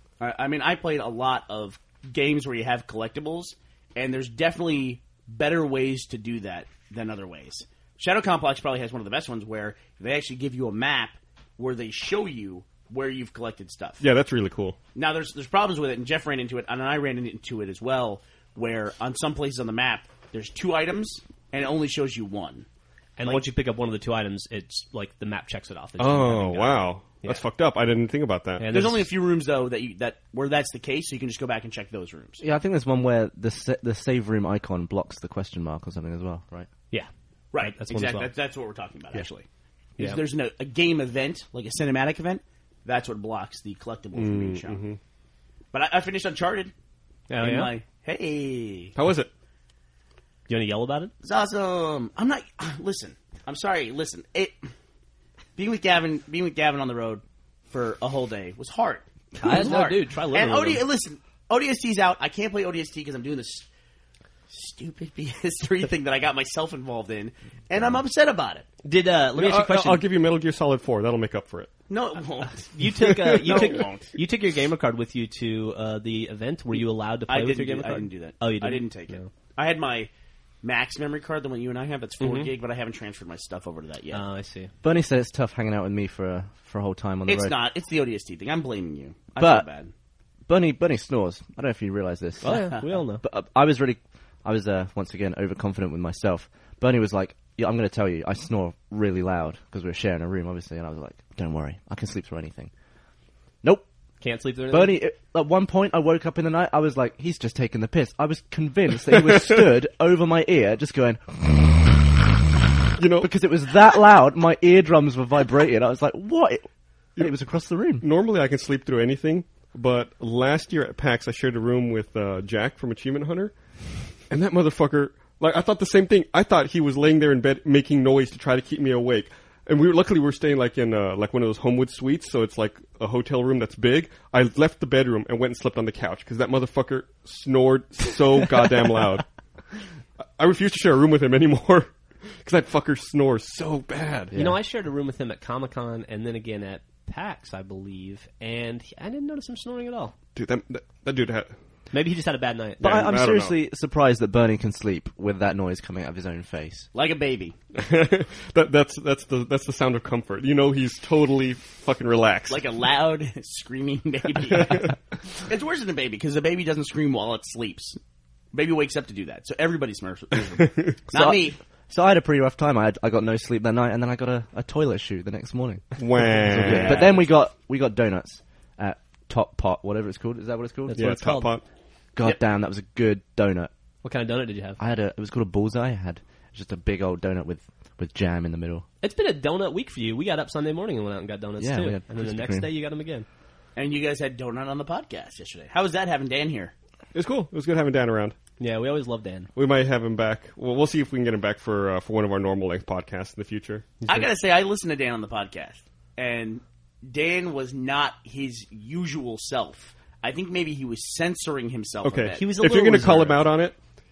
I, I mean, I played a lot of games where you have collectibles, and there's definitely better ways to do that than other ways. Shadow Complex probably has one of the best ones where they actually give you a map where they show you where you've collected stuff. Yeah, that's really cool. Now there's there's problems with it, and Jeff ran into it, and I ran into it as well. Where on some places on the map there's two items, and it only shows you one. And once you pick up one of the two items, it's like the map checks it off. It doesn't Oh matter. wow, that's fucked up. I didn't think about that. Yeah, There's only a few rooms though that you, that where that's the case, so you can just go back and check those rooms. it. Yeah, I think there's one where the sa- the save room icon blocks the question mark or something as well, right? yeah. Right, That's exactly. One as That- that's what we're talking about actually. If Yeah. there's no, a game event like a cinematic event, that's what blocks the collectible from being shown. But I, I finished Uncharted. well. Mm, mm-hmm. Oh, and yeah? my- hey, How was it? You want to yell about it? It's awesome. I'm not. Listen, I'm sorry. Listen, it being with Gavin, being with Gavin on the road for a whole day was hard. It I was know, hard. dude, try living And with OD, him. listen, ODST's out. I can't play ODST because I'm doing this stupid PS3 thing that I got myself involved in, and I'm upset about it. Did uh, let me I'll, I'll give you Metal Gear Solid Four. That'll make up for it. no, it won't. You took uh, you No, it took won't. you took your gamer card with you to uh, the event. Were you allowed to play I with your didn't. gamer Do, I card? didn't do that. Oh, you didn't? I didn't take it. No. I had my max memory card, the one you and I have. That's 4 Mm-hmm. gig, but I haven't transferred my stuff over to that yet. Oh, I see. Bernie said it's tough hanging out with me for a, for a whole time on the it's road. not. It's the ODST thing. I'm blaming you. I But- feel bad. Bernie Bernie snores. I don't know if you realize this. Oh, yeah. We all know. But uh, I was really, I was uh, once again overconfident with myself. Bernie was like, "Yeah, I'm going to tell you, I snore really loud because we were sharing a room, obviously." And I was like, "Don't worry, I can sleep through anything." Nope, Can't sleep through anything. Bernie. it- uh, at one point, I woke up in the night. I was like, "He's just taking the piss." I was convinced that he was stood over my ear, just going You know, because it was that loud. My eardrums were vibrating. I was like, "What?" It, and it was across the room. normally I can sleep through anything, but last year at PAX I shared a room with uh, Jack from Achievement Hunter, and that motherfucker, like I thought the same thing. I thought he was laying there in bed making noise to try to keep me awake. And we were, luckily we were staying like in uh, like one of those Homewood suites, so it's like a hotel room that's big. I left the bedroom and went and slept on the couch because that motherfucker snored so goddamn loud. I- I refuse to share a room with him anymore because that fucker snores so bad. You know, I shared a room with him at Comic Con and then again at PAX, I believe, and he- I didn't notice him snoring at all. dude, that, that, that dude had Maybe he just had a bad night. But Yeah, I, I'm I don't know. seriously surprised that Bernie can sleep with that noise coming out of his own face. Like a baby. that, that's that's the that's the sound of comfort. You know he's totally fucking relaxed. Like a loud, screaming baby. it's worse than a baby because the baby doesn't scream while it sleeps. Baby wakes up to do that. So everybody smirks. Not So I- me. So I had a pretty rough time. I, had, I got no sleep that night, and then I got a, a toilet shoot the next morning. Wah. Yeah. But then we got we got donuts at Top Pot, whatever it's called. Is that what it's called? That's yeah, what it's top called. pot. God damn, that was a good donut. What kind of donut did you have? I had a it was called a bullseye. I had just a big old donut with with jam in the middle. It's been a donut week for you. We got up Sunday morning and went out and got donuts Yeah, too, we had and then the Krispy next Kreme. day you got them again. And you guys had donut on the podcast yesterday. How was that having Dan here? It was cool. It was good having Dan around. Yeah, we always love Dan. We might have him back. Well, we'll see if we can get him back for uh, for one of our normal length podcasts in the future. I gotta say, I listened to Dan on the podcast, and Dan was not his usual self. I think maybe he was censoring himself. A Okay, bit. He was a if you're little gonna call reserved. him out on it,